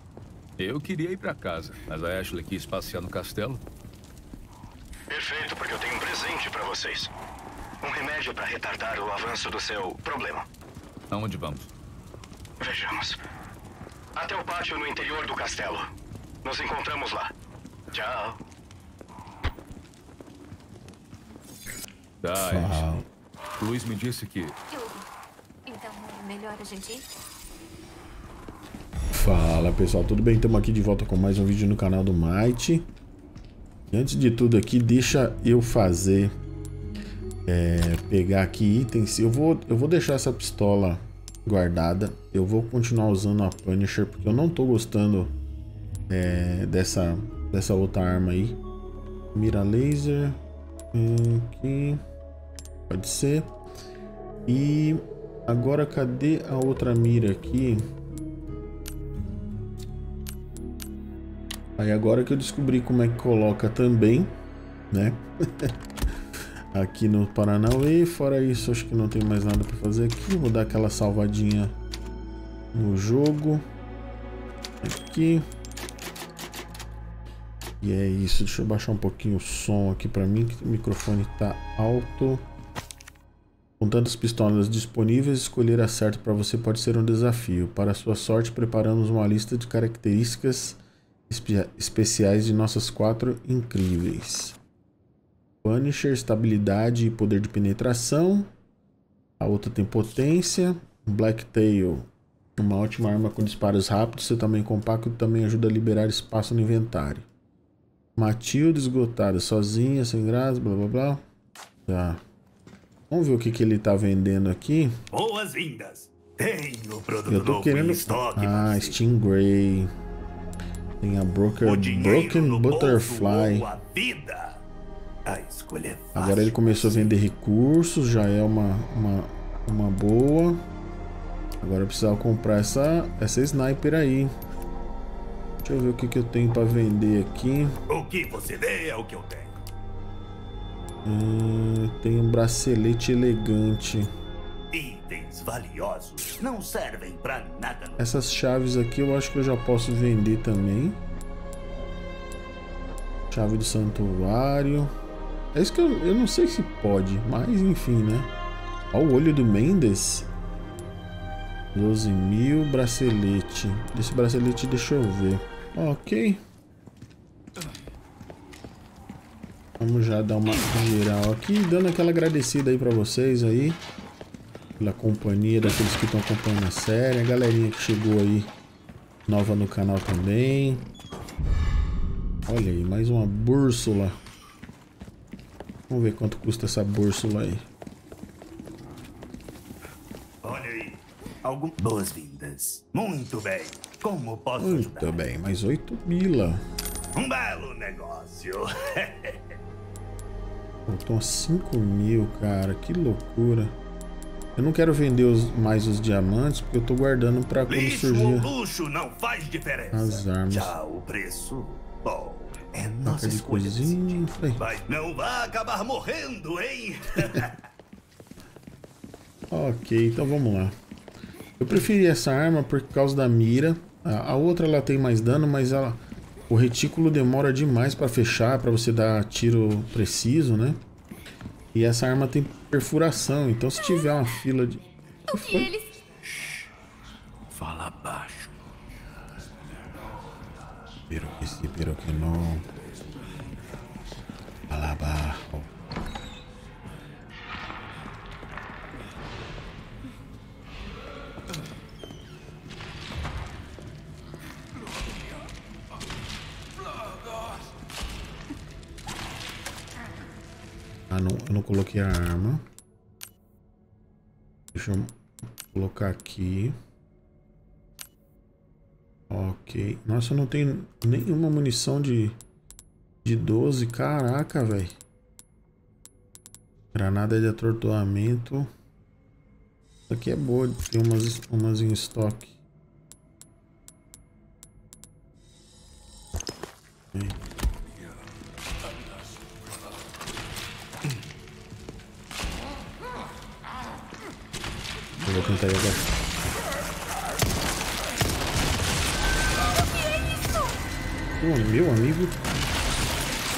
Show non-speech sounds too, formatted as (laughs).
Pra casa, mas a Ashley quis passear no castelo. Perfeito, porque eu tenho um presente pra vocês. Um remédio pra retardar o avanço do seu problema. Aonde vamos? Vejamos. Até o pátio no interior do castelo. Nos encontramos lá. Tchau. Tá. Luiz me disse que... Eu... Então é melhor a gente ir? Fala pessoal, tudo bem? Estamos aqui de volta com mais um vídeo no canal do Might. Antes de tudo aqui, deixa eu fazer... É, pegar aqui itens. Eu vou, eu vou deixar essa pistola guardada. Eu vou continuar usando a Punisher, porque eu não tô gostando é, dessa, dessa outra arma aí. Mira laser. Aqui. Pode ser. E agora cadê a outra mira aqui? Aí agora que eu descobri como é que coloca também, né? (laughs) aqui no Paranauê. Fora isso, acho que não tem mais nada para fazer aqui. Vou dar aquela salvadinha no jogo. Aqui. E é isso. Deixa eu baixar um pouquinho o som aqui para mim, que o microfone tá alto. Com tantas pistolas disponíveis, escolher a certa para você pode ser um desafio. Para sua sorte, preparamos uma lista de características especiais de nossas quatro incríveis. Punisher, estabilidade e poder de penetração. A outra tem potência. Blacktail, uma ótima arma com disparos rápidos, seu tamanho compacto também ajuda a liberar espaço no inventário. Matilda esgotada, sozinha, sem graça, blá blá blá. Tá. Vamos ver o que, que ele tá vendendo aqui. Boas-vindas. Tenho produto Eu tô querendo... ah, Stingray. Tem a Broker, Broken Butterfly. A. A é. Agora ele começou a vender recursos, já é uma, uma, uma boa. Agora eu precisava comprar essa, essa sniper aí. Deixa eu ver o que, que eu tenho para vender aqui. O que você vê é o que eu tenho. Hum, tem um bracelete elegante. Valiosos não servem para nada. Essas chaves aqui eu acho que eu já posso vender também. Chave do santuário. É isso que eu, eu não sei se pode, mas enfim, né? Olha o olho do Mendes. 12 mil, bracelete. Esse bracelete, deixa eu ver. Ok. Vamos já dar uma geral aqui, dando aquela agradecida aí pra vocês aí. Pela companhia daqueles que estão acompanhando a série. A galerinha que chegou aí, nova no canal também. Olha aí, mais uma búrsula. Vamos ver quanto custa essa búrsula aí. Olha aí. Algum... Boas-vindas. Muito bem. Como posso Muito ajudar? bem, mais 8 mila. Um belo negócio. (laughs) Faltam 5 mil, cara. Que loucura. Eu não quero vender os, mais os diamantes, porque eu tô guardando pra quando Lixo surgir luxo não faz diferença. as armas. Já o preço, bom, é Placa nossa de escolha. Falei, Mas não vai acabar morrendo, hein? (laughs) Ok, então vamos lá. Eu preferi essa arma por causa da mira. A, a outra ela tem mais dano, mas ela, o retículo demora demais para fechar, para você dar tiro preciso, né? E essa arma tem perfuração, então se tiver uma fila de... O que eles... Fala baixo. Pero que sí, pero que no. Fala abajo. Ah, não, eu não coloquei a arma. Deixa eu colocar aqui. Ok. Nossa, eu não tenho nenhuma munição de, de 12. Caraca, velho. Granada de atordoamento. Isso aqui é boa. Tem umas, umas em estoque. Ok. vou tentar jogar. Oh, meu amigo.